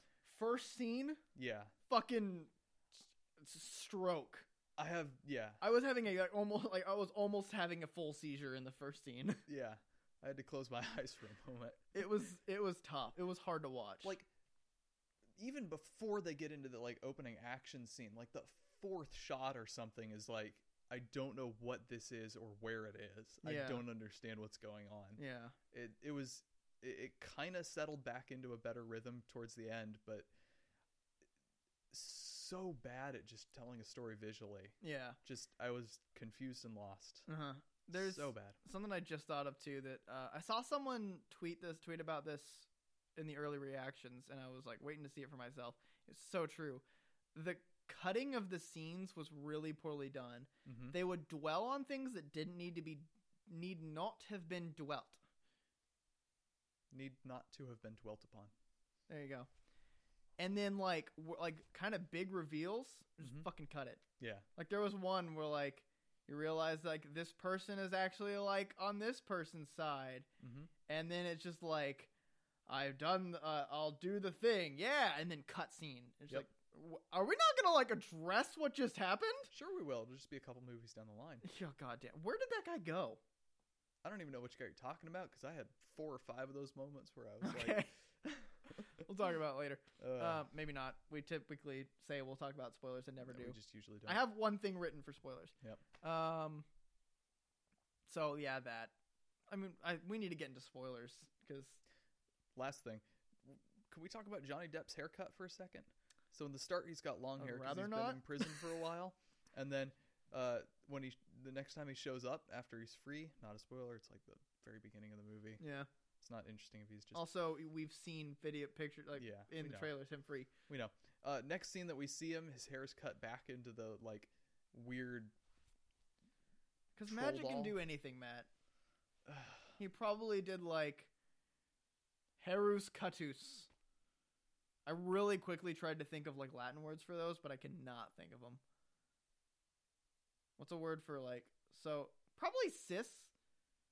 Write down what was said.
first scene. Yeah, fucking s- stroke. I have. Yeah, I was having a like almost like I was almost having a full seizure in the first scene. yeah. I had to close my eyes for a moment. It was it was tough. It was hard to watch. Like even before they get into the like opening action scene, like the fourth shot or something is like I don't know what this is or where it is. Yeah. I don't understand what's going on. yeah, it it was it, it kind of settled back into a better rhythm towards the end, but so bad at just telling a story visually. yeah. Just I was confused and lost. Uh huh. There's so bad. something I just thought of too that uh, I saw someone tweet this tweet about this in the early reactions, and I was like waiting to see it for myself. It's so true. The cutting of the scenes was really poorly done. hmm They would dwell on things that didn't need to be need not have been dwelt. Need not to have been dwelt upon. There you go. And then like w- like kind of big reveals, just Mhm. fucking cut it. Yeah. Like there was one where like you realize like this person is actually like on this person's side, Mhm. and then it's just like I've done, uh, I'll do the thing, yeah, and then cutscene. It's Yep. like, w- are we not gonna like address what just happened? Sure, we will. It'll just be a couple movies down the line. Oh goddamn, where did that guy go? I don't even know which guy you're talking about because I had four or five of those moments where I was Okay, like, we'll talk about it later. uh, Uh, maybe not. We typically say we'll talk about spoilers and never no, do. We just usually don't. I have one thing written for spoilers. Yep. Um. So yeah, that. I mean, I we need to get into spoilers because Last thing, w- can we talk about Johnny Depp's haircut for a second? So in the start, he's got long I'd hair because Uh, rather he's not. been in prison for a while, and then uh, when he the next time he shows up after he's free, not a spoiler, it's like the very beginning of the movie. yeah. It's not interesting if he's just Also, we've seen video pictures like yeah. in the we know. trailers him free. we know. Uh, next scene that we see him, his hair is cut back into the like weird. Because Troll magic can doll. do anything, Matt. He probably did like Herus Catus. I really quickly tried to think of like Latin words for those, but I cannot think of them. What's a word for like so probably cis?